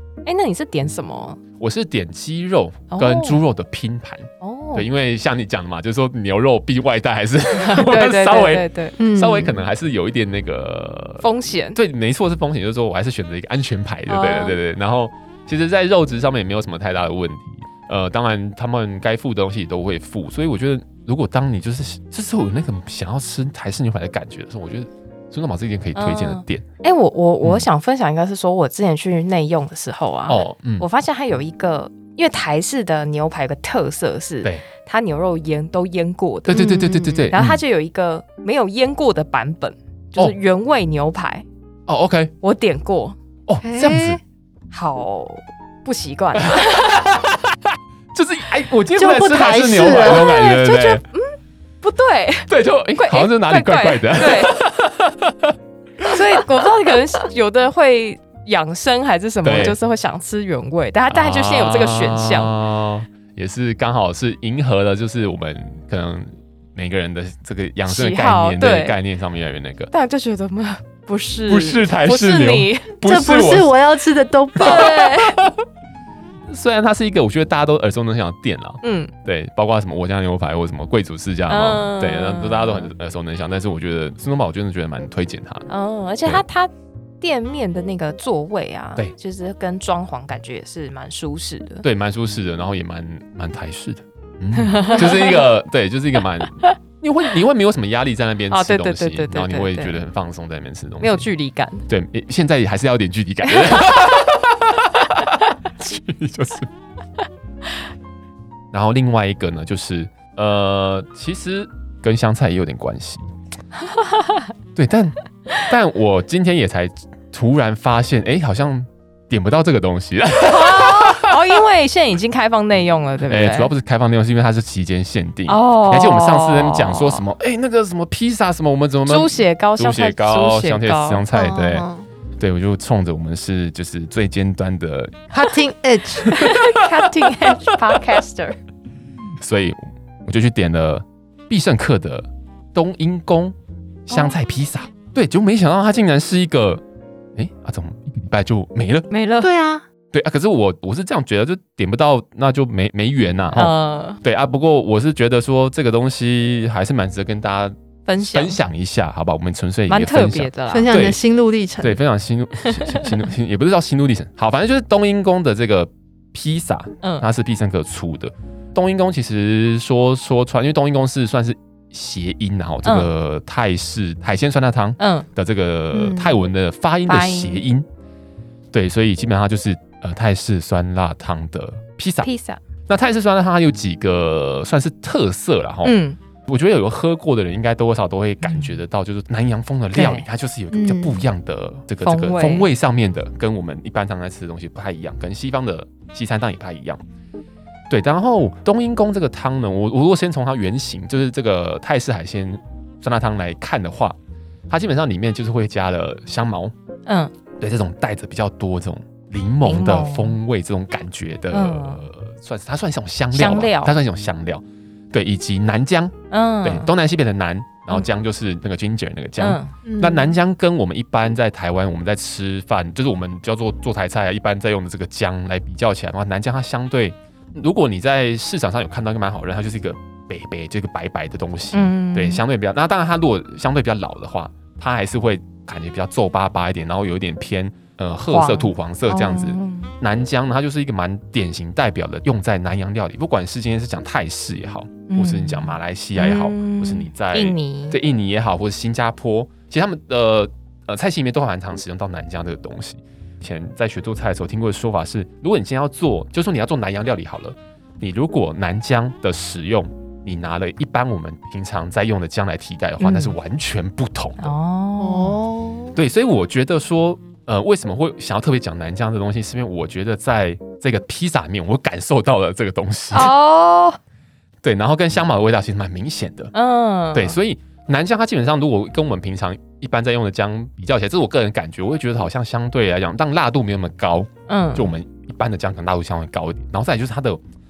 哎，那你是点什么？我是点鸡肉跟猪肉的拼盘，哦，对，因为像你讲的嘛，就是说牛肉必外带还是 对 对稍微对对，对嗯稍微可能还是有一点那个，风险，对，没错是风险，就是说我还是选择一个安全牌，对对哦对对对。然后其实，在肉质上面也没有什么太大的问题，呃，当然他们该付的东西也都会付，所以我觉得，如果当你就是就是有那个想要吃台式牛排的感觉的时候，我觉得孙东宝是一间可以推荐的店哎，我我我嗯想分享一个，是说我之前去内用的时候啊，哦，嗯我，发现它有一个，因为台式的牛排有个特色是，对它牛肉腌都腌过的对，对对对对对对，然后它嗯就有一个没有腌过的版本，就是原味牛排，哦 OK 我点过，哦这样子哎。好不习惯，啊就是哎，我今就天回来不吃台台式式牛排那种感觉，对就不觉对得？嗯 不对，对，就哎、怪好像就哪里怪怪的。对， 所以我不知道可能是有的会养生还是什么，对就是会想吃原味，但它啊大概就先有这个选项。哦，也是刚好是迎合了，就是我们可能每个人的这个养生的喜概好念，对对概念上面越来越那个，但就觉得嘛，不是不是台不式是牛， 你，不这不是我。我要吃的都饱。对，虽然它是一个我觉得大家都耳熟能详的店啦，嗯，对，包括什么我家牛排或什么贵族世家嘛，嗯对，然后都大家都很耳熟能详。但是我觉得苏东宝，我真的觉得蛮推荐它的。哦，而且它它店面的那个座位啊，对就是跟装潢感觉也是蛮舒适的。对，蛮舒适的，然后也蛮蛮台式的，嗯，就是一个对，就是一个 蛮，你会你会没有什么压力在那边哦吃对东西，对对对对然后你对会对觉得很放松在那边吃东西，没有距离感， 对，诶现在还是要有点距离感，距离就是。然后另外一个呢，就是呃，其实跟香菜也有点关 系，对，但但我今天也才突然发现，哎，好像点不到这个东西。哦，因为现在已经开放内用了，对不哎、对？主要不是开放内容，是因为它是期间限定。哦而且我们上次跟你讲说什么，哎、那个什么披萨什么，我们怎么猪血糕、猪香菜血糕、猪血香菜、香糕，嗯菜，对、哦对，我就冲着我们是就是最尖端的， ，Cutting Edge， Cutting Edge Podcaster，所以我就去点了必胜客的冬阴功香菜披萨。对，就没想到它竟然是一个，哎、啊，怎么一个礼拜就没了？没了。对啊，对啊，可是我我是这样觉得，就点不到，那就没没缘呐、哈、呃，对啊，不过我是觉得说这个东西还是蛮值得跟大家分享分享一下，好吧？我们纯粹蛮也特分享别，的啦分，享你对的心路历程。啊对，分享心路心心心路心也不是叫心路历程，好，反正就是冬阴功的这个披萨，嗯它是必胜客出的。冬阴功其实说说穿，因为冬阴功是算是谐音啊，然后这个泰式海鲜酸辣汤嗯，的这个嗯泰文的发音的发音谐音，对，所以基本上就是呃泰式酸辣汤的披萨。披萨，那泰式酸辣汤它有几个算是特色啦，哈，嗯，我觉得有喝过的人应该多少都会感觉得到，就是南洋风的料理对，嗯它就是有一个比较不一样的这个这风味个风味上面的，跟我们一般常在吃的东西不太一样，跟西方的西餐当然也不太一样。对，然后冬阴功这个汤呢，我我如果先从它原型，就是这个泰式海鲜酸辣汤来看的话，它基本上里面就是会加了香茅，嗯，对，这种带着比较多这种柠檬柠的檬风味，这种感觉的，嗯算是它算是一种香料吧，啊香料它算是一种香料，对，以及南姜。嗯，对，东南西北的南，然后姜就是那个 ginger 那个姜。嗯，嗯那南姜跟我们一般在台湾我们在吃饭，就是我们叫做做台菜啊，一般在用的这个姜来比较起来的话，南姜它相对，如果你在市场上有看到一个蛮好认，它就是一个北北这个白白的东西，嗯对，相对比较。那当然它如果相对比较老的话，它还是会感觉比较皱巴巴一点，然后有一点偏呃褐色黄土黄色这样子。嗯南姜呢，它就是一个蛮典型代表的，用在南洋料理，不管是今天是讲泰式也好，或是你讲马来西亚也好，嗯或是你在印尼，在印尼也好，或者新加坡，其实他们的呃菜系里面都很常使用到南姜这个东西。以前在学做菜的时候听过的说法是，如果你今天要做，就说你要做南洋料理好了，你如果南姜的使用，你拿了一般我们平常在用的姜来替代的话，嗯那是完全不同的。哦，哦，对，所以我觉得说，呃，为什么会想要特别讲南姜这东西，是因为我觉得在这个披萨里面，我感受到了这个东西。哦，对，然后跟香茅的味道其实蛮明显的。嗯，对，所以南姜它基本上如果跟我们平常一般在用的姜比较起来，这是我个人感觉，我会觉得好像相对来讲，但辣度没有那么高，嗯就我们一般的姜可能辣度相对高一点，然后再来就是它的